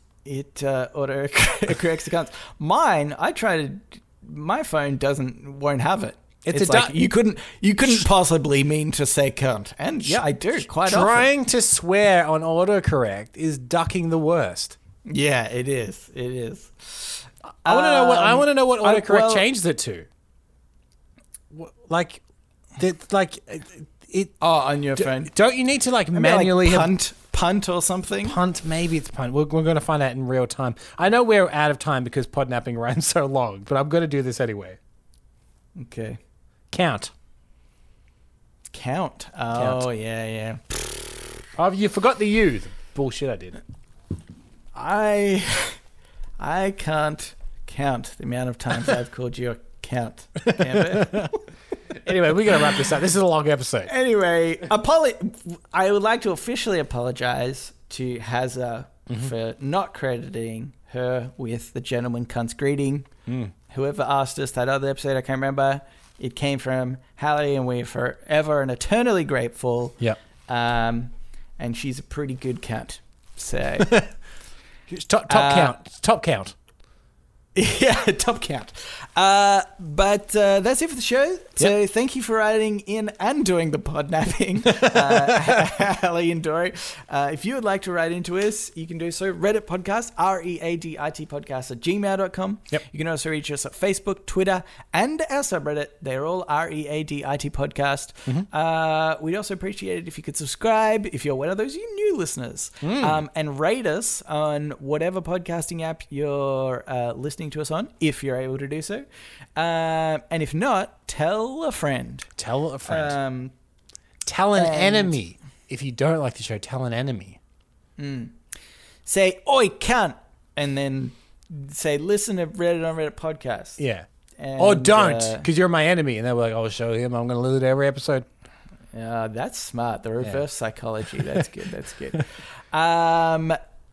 it uh, auto corrects the counts. Mine, I try to. My phone doesn't won't have it. It's It's, a like du- you couldn't you couldn't possibly mean to say cunt, and yeah, I do quite often. Trying to swear on autocorrect is ducking the worst. Yeah, it is. It is. I want to know what I Um, want to know what I- autocorrect well- changed it to. Like, that, like it-. Oh, on your phone. Don't you need to like Maybe manually like have punt, punt or something. punt? Maybe it's punt. We're, we're going to find out in real time. I know we're out of time because podnapping ran so long, but I'm going to do this anyway. Okay. Count. Count. Oh yeah, yeah. Oh, you forgot the U. Bullshit, I did. I I can't count the amount of times I've called you a count. Cambo. Anyway, we're going to wrap this up. This is a long episode. anyway, apolo- I would like to officially apologize to Hazza for not crediting her with the gentleman cunt's greeting. Whoever asked us that other episode, I can't remember. It came from Hallie, and we're forever and eternally grateful. Yep. Um, and she's a pretty good cunt. So Top, top Uh, count. Top count. yeah, top count. Uh, but uh, that's it for the show. So thank you for writing in and doing the pod napping, uh, Hallie and Dory. Uh, if you would like to write into us, you can do so. Reddit podcast, R E A D I T podcast at gmail.com. Yep. You can also reach us at Facebook, Twitter, and our subreddit. They're all R E A D I T podcast. Uh, we'd also appreciate it if you could subscribe if you're one of those you new listeners um, and rate us on whatever podcasting app you're uh, listening to us on, if you're able to do so. Um, and if not, tell a friend. Tell a friend. Um, tell an and- enemy. If you don't like the show, tell an enemy. say, oi, cunt, and then say, listen to Reddit on Reddit podcast. Yeah. And, or don't, uh, because you're my enemy. And they're like, I'll show him. I'm going to to every episode. Uh, that's smart. The reverse psychology. That's good. That's good. Um,